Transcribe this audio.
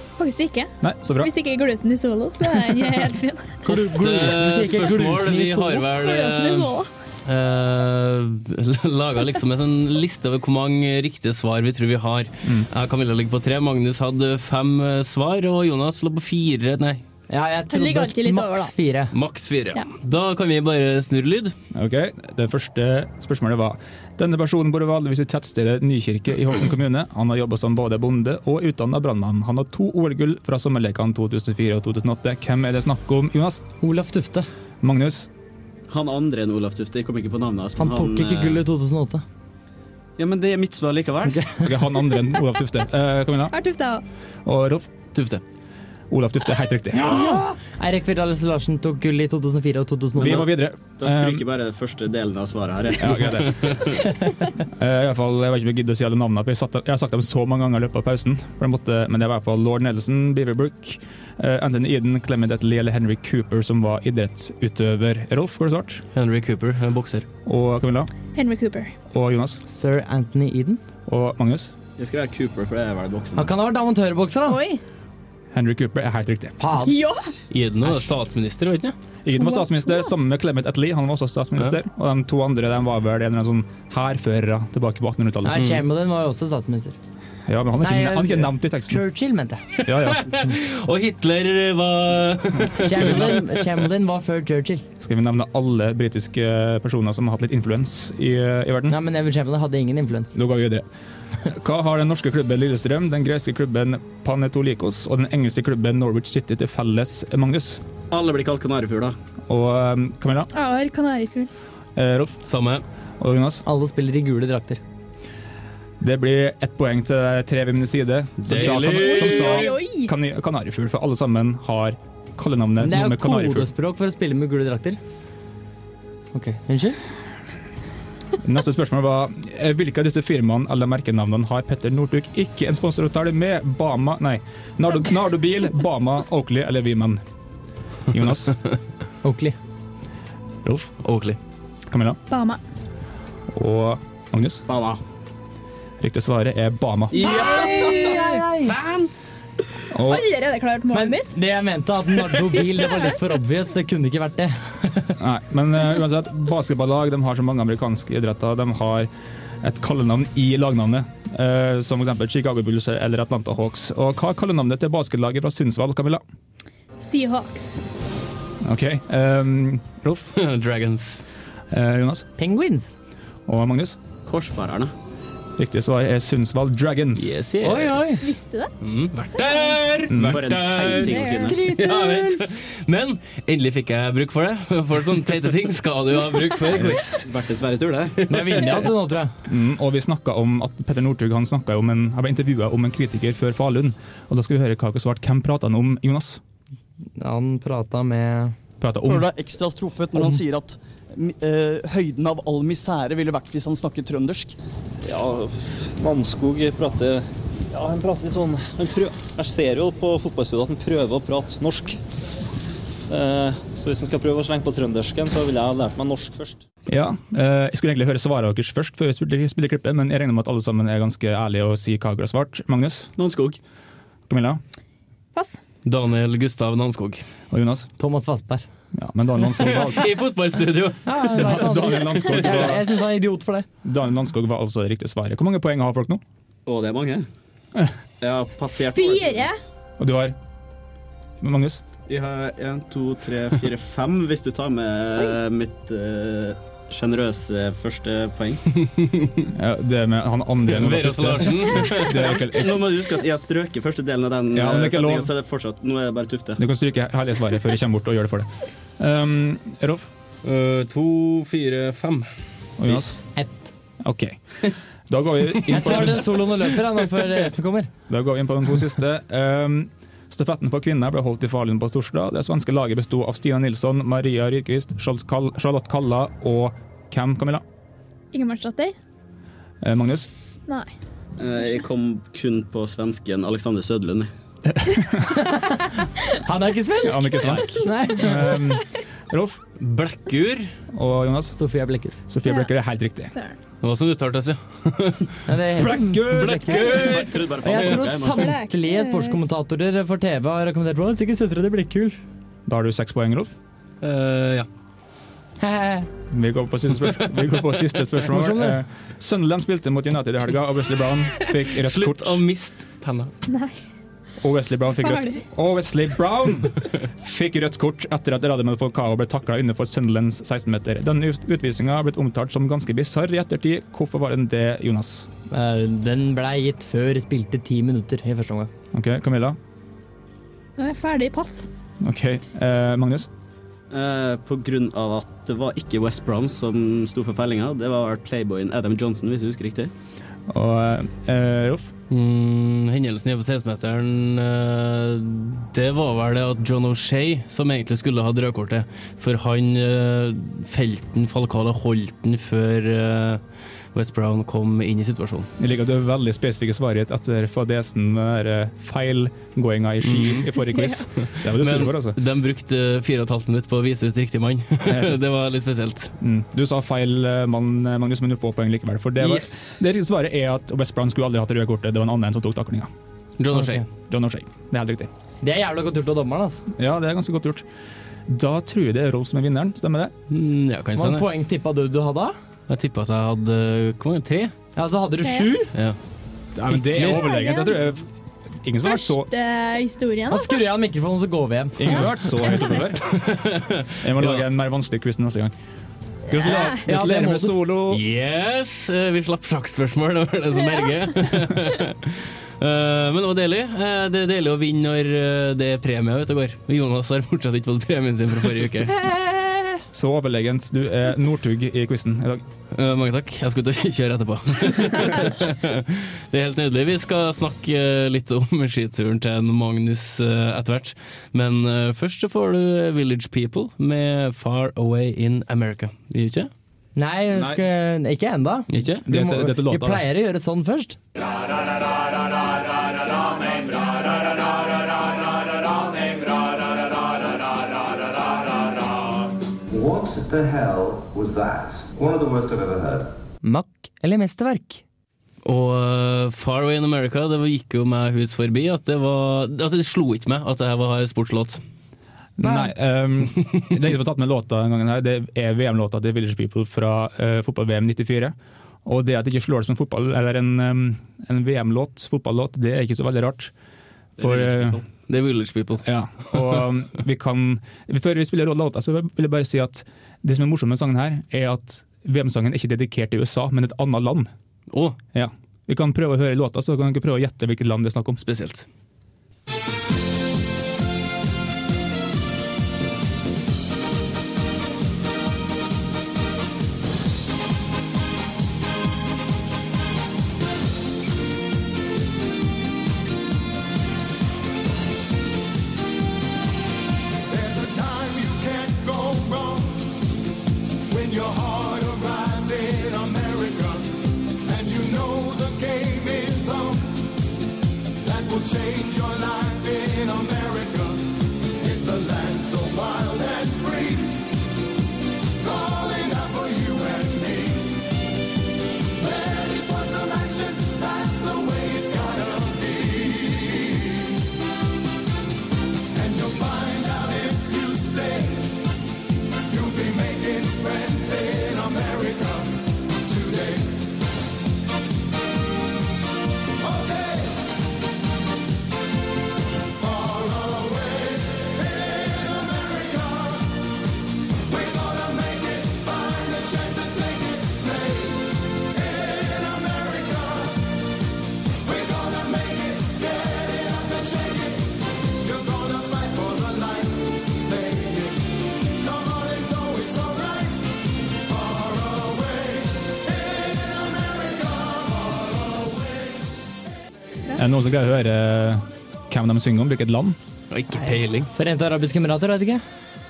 Faktisk ikke. Nei, så bra. Hvis det ikke er gluten i solo, så er den helt fin. Åtte spørsmål. Vi har vel Gluten i solo. uh, laga liksom en sånn liste over hvor mange riktige svar vi tror vi har. Jeg og Camilla ligger på tre, Magnus hadde fem eh, svar, og Jonas lå på fire. Nei. Ja, jeg Det ligger trodde alltid litt maks over, da. fire. Maks fire. Ja. Da kan vi bare snurre lyd. Ok, Det første spørsmålet var Denne personen bor vanligvis i tettstedet Nykirke i Horten kommune. Han har jobba som både bonde og utdanna brannmann. Han har to OL-gull fra sommerlekene 2004 og 2008. Hvem er det snakk om, Jonas? Olaf Tufte. Magnus? Han andre enn Olaf Tufte, jeg kom ikke på navnet hans. men Han tok ikke eh, gull i 2008. Ja, men det er mitt svar likevel. Ok, han andre enn Olaf Tufte. Eh, Camilla Har tufta òg. og Rolf? Tufte. Olaf Tufte, helt riktig. Eirik Virdales Larsen tok gull i 2004 og 2008. Vi må videre. Da stryker jeg bare første delen av svaret her. jeg. Ja, greit det. Eh, i hvert fall, jeg vet ikke om jeg gidder å si alle navnene, for jeg, satt, jeg har sagt dem så mange ganger i løpet av pausen. For jeg måtte, men det var i hvert fall Lord Nelson, Beaverbrook, eh, Anthony Eden, Clement Attlee eller Henry Cooper som var idrettsutøver. Rolf, hvor har du svart? Henry Cooper, en bokser. Og Camilla? Henry Cooper. Og Jonas? Sir Anthony Eden. Og Magnus? Jeg skal være Cooper, for det er vel boksen. Han kan ha vært amatørbokser, da. Oi. Henry Cooper er helt riktig. Faen. Ja. Iden var statsminister, var ikke det? Eden var statsminister sammen med Clement Attlee, han var også statsminister. Og de to andre de var vel en eller annen sånn hærførere tilbake på Nei, 1800-tallet. Chamberlain var jo også statsminister. Ja, men han er ikke, han er ikke nevnt i teksten. Churchill, mente jeg. Ja, ja. Og Hitler var Chamberlain, Chamberlain var før Churchill. Skal vi nevne alle britiske personer som har hatt litt influens i, eh, i verden? Nei, men Evan Chamberlain hadde ingen influens. Nå går vi videre. Hva har den norske klubben Lillestrøm, den greske klubben Panetolikos og den engelske klubben Norwich City til felles, Magnus? Alle blir kalt kanarifugler. Og eh, Camilla? Jeg har kanarifugl. Eh, Rolf? Samme. Og Jonas? Alle spiller i gule drakter. Det blir ett poeng til tre ved min side, som sa, Deilig! som sa Oi, oi. kan- kanarifugl, for alle sammen har kallenavnet Men det noe er med jo kanarifugl. kodespråk for å spille med gule drakter. Ok, Unnskyld? Neste spørsmål var eh, hvilke av disse firmaene eller merkenavnene har Petter Northug ikke en sponsoravtale med? Bama, nei, Nardo, Nardo Bil, Bama, Oakley eller Weman? Jonas? Oakley. Rolf? Oakley. Camilla? Bama. Og Magnus? Bama. Riktig svaret er Bama. Fan! Og Allerede klart målet mitt. Det jeg mente, at Nardo Bil det var litt for obvious. Det kunne ikke vært det. Nei, men eh, uansett, basketballag de har så mange amerikanske idretter. De har et kallenavn i lagnavnet, eh, som f.eks. Chicago Bulls eller Atlanta Hawks. Og hva er kallenavnet til basketlaget fra Sundsvall, Camilla? Seahawks. OK. ehm, Rolf? Dragons. Jonas? Penguins. Og Magnus? Korsfarerne. Riktig svar er Sundsvall Dragons. Oi, oi. Visste det? Mm, vært der! Mm. Vært For en der! teit ting å kunne. Skryt, Ja, jeg vet. Men endelig fikk jeg bruk for det. For sånne teite ting skal du ha bruk for. Chris. Vært en sverre tur, det. Da vinner jeg alt nå, tror jeg. Mm, og vi snakket om at Petter Northug han snakket jo om en, han ble intervjua om en kritiker før Falun. Og da skal vi høre hva dere svarte. Hvem pratet han om, Jonas? Han prata med Prata om Føler deg ekstra truffet når han sier at eh, høyden av all misere ville vært hvis han snakket trøndersk. Ja, Mannskog prater Ja, han prater litt sånn han prø- Jeg ser jo på fotballstudiet at han prøver å prate norsk. Eh, så hvis han skal prøve å slenge på trøndersken, så ville jeg ha lært meg norsk først. Ja, eh, jeg skulle egentlig høre svarene deres først, før jeg spilte, spilte klippet, men jeg regner med at alle sammen er ganske ærlige og sier hva dere har svart. Magnus? Nanskog. Camilla? Pass. Daniel Gustav Nanskog. Og Jonas? Thomas Vassberg. Ja, men Daniel Landskog var, I fotballstudio. Da- Daniel Landskog Jeg, var, jeg syns han er idiot for det. Daniel Landskog var altså det riktige svaret. Hvor mange poeng har folk nå? Å, det er mange. Jeg har passert Fire. Og du har Magnus? Jeg har én, to, tre, fire, fem, hvis du tar med mitt eh, sjenerøse første poeng. Ja, det med han andre enn Verås Larsen. Det er ikke, Nå må du huske at jeg strøker første delen av den Ja, men det er ikke setningen, lov. så er det fortsatt, nå er det bare Tufte. Du kan stryke hele svaret før jeg kommer bort og gjør det for deg. Um, Rolf? Eh, to, fire, fem. Og Jonas? Ett. OK. Da går vi inn Jeg på, tar den soloen og løper jeg, nå før resten kommer. da går vi inn på de to siste. Um, Stafetten for kvinner ble holdt i Falun på torsdag. Det svenske laget besto av Stina Nilsson, Maria Rydquist, Charlotte Kall- Charlotte Kalla og hvem, Camilla? Ingemardsdatter? Eh, Magnus? Nei. Eh, Jeg kom kun på svensken Alexander Sødlund. Han er ikke svensk! Ja, men ikke svensk. Nei. Um, Rolf? Blekkur. Og Jonas? Sofia Blekker. Sofie Blekker er helt riktig. Søren. Det var som det uttalte seg. Ja, det er helt- Blekkur! Blekkur! Og jeg tror samtlige sportskommentatorer for TV har rekommendert Rollins. Ikke søstre til Blekkulf. Da har du seks poeng, Rolf. Eh, ja. Vi går på siste spørsmål. Vi går på siste spørsmål. Morsom, det. Eh, Sunderland spilte mot United i helga, og Wesley Brown fikk rødt Slutt kort. å miste penna. Nei. Og Wesley Brown fikk rødt Ferdig. Og Wesley Brown fikk rødt kort etter at Radamel Falcao ble takla innenfor Sunderlands 16-meter. Denne ut- utvisninga har blitt omtalt som ganske bisarr i ettertid. Hvorfor var den det, Jonas? Eh, Den blei gitt før spilte ti minutter i første omgang. OK, Camilla. Nå er jeg ferdig. Pass. OK, eh, Magnus. Eh, På grunn av at det var ikke West Brom som sto for fellinga, det var vel playboyen Adam Johnson, hvis jeg husker riktig. Og eh, Rolf. Mm, hendelsen i på 16-meteren eh, Det var vel det at John O'Shay, som egentlig skulle ha hatt rødkortet For han eh, felte den Falcala holdt den før eh, West Brown kom inn i situasjonen. Jeg liker at du er veldig spesifikke svaret ditt etter fadesen med den der eh, feilgåinga i ski i forrige quiz. Det var du stor Men for, altså. de brukte eh, fire og et halvt minutt på å vise ut riktig mann, så det var litt spesielt. Mm. Du sa feil eh, mann, eh, Magnus, men du får poeng likevel. For det, var, Yes. det riktige svaret er at West Brown skulle aldri hatt det røde kortet. Det var en annen som tok taklinga. John O'Shay. John O'Shay. Det er helt riktig. Det er jævla godt gjort av dommeren. altså. Ja, det er ganske godt gjort. Da tror jeg det er Rolf som er vinneren, stemmer det? Mm, ja, kan jeg si Hvor mange det. poeng tippa du du hadde? da? Jeg tippa at jeg hadde hvor eh, mange, tre. Ja, så hadde du sju? Ja. Ja, men det er Hykler. overlegent. Jeg tror jeg, ingen som har vært så Første historien. Han altså. skrur av mikrofonen, så går vi hjem. Ingen som har vært så høyt oppe før. Jeg må lage en mer vanskelig quiz neste gang. Gratulerer, Ja, det gratulerer må med du. solo! Yes! eh, Vi slapp sjakkspørsmål, det var det som berget. Eh, Men det var deilig. Eh, Det er deilig å vinne når eh, det er premie ute og går. Jonas har fortsatt ikke fått premien sin fra forrige uke. Så overlegent. Du er Northug i quizen i dag. Eh, mange takk. Jeg skal ut og kjøre etterpå. det er helt nydelig. Vi skal snakke eh, litt om skituren til en Magnus eh, etter hvert. Men eh, først så får du Village People med Far Away in America. Gjør ikke? Nei, jeg husker- ikke ennå. Ikke? Vi Det må- heter- det heter låta, Vi da. pleier å gjøre sånn først. What the hell was that? One of the worst I've ever heard. Mack eller mesterverk? Og eh, Far Away in America, det var- gikk jo meg hus forbi. At det, var, at det slo ikke meg at det var en sportslåt. Nei. Um, det er ingen som har tatt med låta denne gangen. her. Det er VM-låta til Village People fra eh, fotball-VM 94. Og det at det ikke slår det som en fotball, eller en, um, en VM-låt, fotball-låt, det er ikke så veldig rart. eh, Det er Village People. Ja, og um, vi kan Før vi spiller låta, så vil jeg bare si at det som er morsomt med sangen her, er at VM-sangen er ikke dedikert til USA, men et annet land. Oh. Ja. Vi kan prøve å høre låta, så kan dere prøve å gjette hvilket land det er snakk om. Spesielt. There's a time you can't go wrong when your heart arrives in America and you know the game is on. That will change your life in America. It's a land so wild and free, calling out for you and me. Ready for some action? That's the way it's gotta be. And you'll find out if you stay. You'll be making friends in America today. Okay. Far away in America. We're gonna make it. Find a chance to take it. Place in America. We're gonna make it. Get it up and shake it. You're gonna fight for the light, baby. Come on and go, it's alright. Far away in America. Er det noen som greier å høre eh, hvem de synger om, hvilket land? Ikke peiling. Forente arabiske emirater, vet ikke.